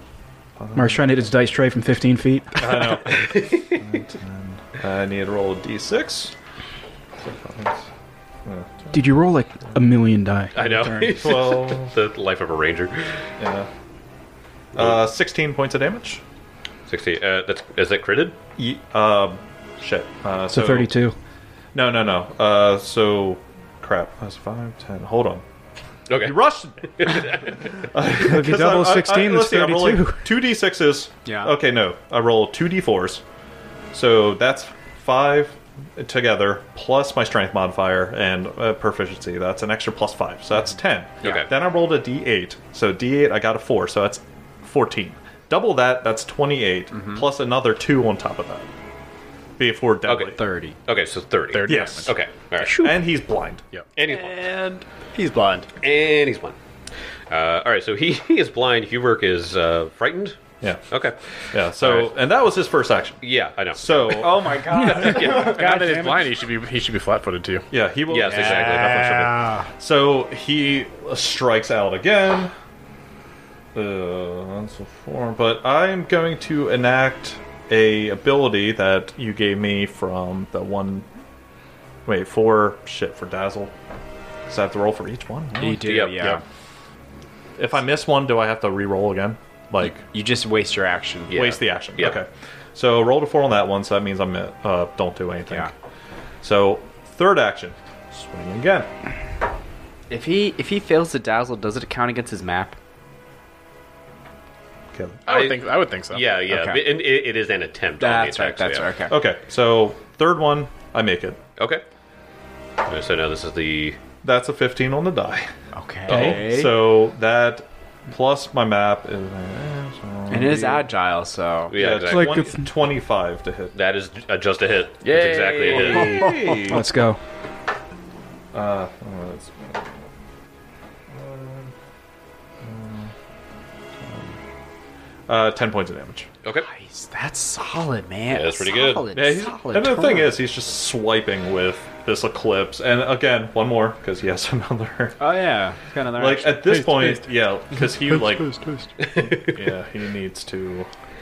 Mark's trying to hit his dice tray from 15 feet. I need to roll a d6. Did you roll like a million die? I know. It's 12. the life of a ranger. Yeah. Uh, 16 points of damage. Sixty. Uh, that's is that critted? Ye- um, shit. Uh, So 32. No, no, no. Uh, so, crap. That's 5, 10. Hold on. Okay. You rushed me. If you double 16, that's 32. Two d sixes. Yeah. Okay, no, I roll two d fours, so that's five together plus my strength modifier and uh, proficiency. That's an extra plus five, so that's ten. Okay. Then I rolled a d eight, so d eight I got a four, so that's fourteen. Double that, that's twenty Mm-hmm. plus another two on top of that. Before deadly. Okay. 30. Okay, so thirty. 30. Yes. Okay. All right. And he's blind. And he's blind. And he's blind. And he's blind. Uh, all right. So he, he is blind. Huberk is uh, frightened. Yeah. Okay. Yeah. So, Alright. and that was his first action. Yeah, I know. So, Oh my god. God, that is blind. He should be he should be flat footed too. yeah, he will. Yes, exactly. Definitely So he strikes out again. Uh, that's a four. But I'm going to enact a ability that you gave me from the one. Wait, four shit for dazzle. Because I have to roll for each one. You do, Yep, yeah. yep. If I miss one, do I have to re-roll again? Like You just waste your action. Yeah. waste the action? Yeah. Okay. So roll to four on that one. So that means I'm at- uh, don't do anything. Yeah. So third action, swing again. If he if he fails to dazzle, does it count against his map? Kill it. I would I- think I would think so. Yeah, yeah. Okay. but- And it, it is an attempt. That's on the right. attack, That's so right. Okay. Okay. So third one, I make it. yeah. Okay. All right, So now this is the That's a 15 on the die. Okay. oh, So that plus my map is. eh, so- and it is agile, so yeah. it's exactly. like 20 25 to hit. that is uh, just a hit. That's Yay. exactly a hit. Let's go. Uh, oh, that's- Uh, 10 points of damage. Okay. Nice. That's solid, man. Yeah, that's pretty good. Solid, Yeah, he's, solid and the turn. thing is, he's just swiping with this eclipse. And again, one more, because he has another. oh yeah, it's got another. Like, action. at this point, yeah, because he, like, twist. yeah, he needs to.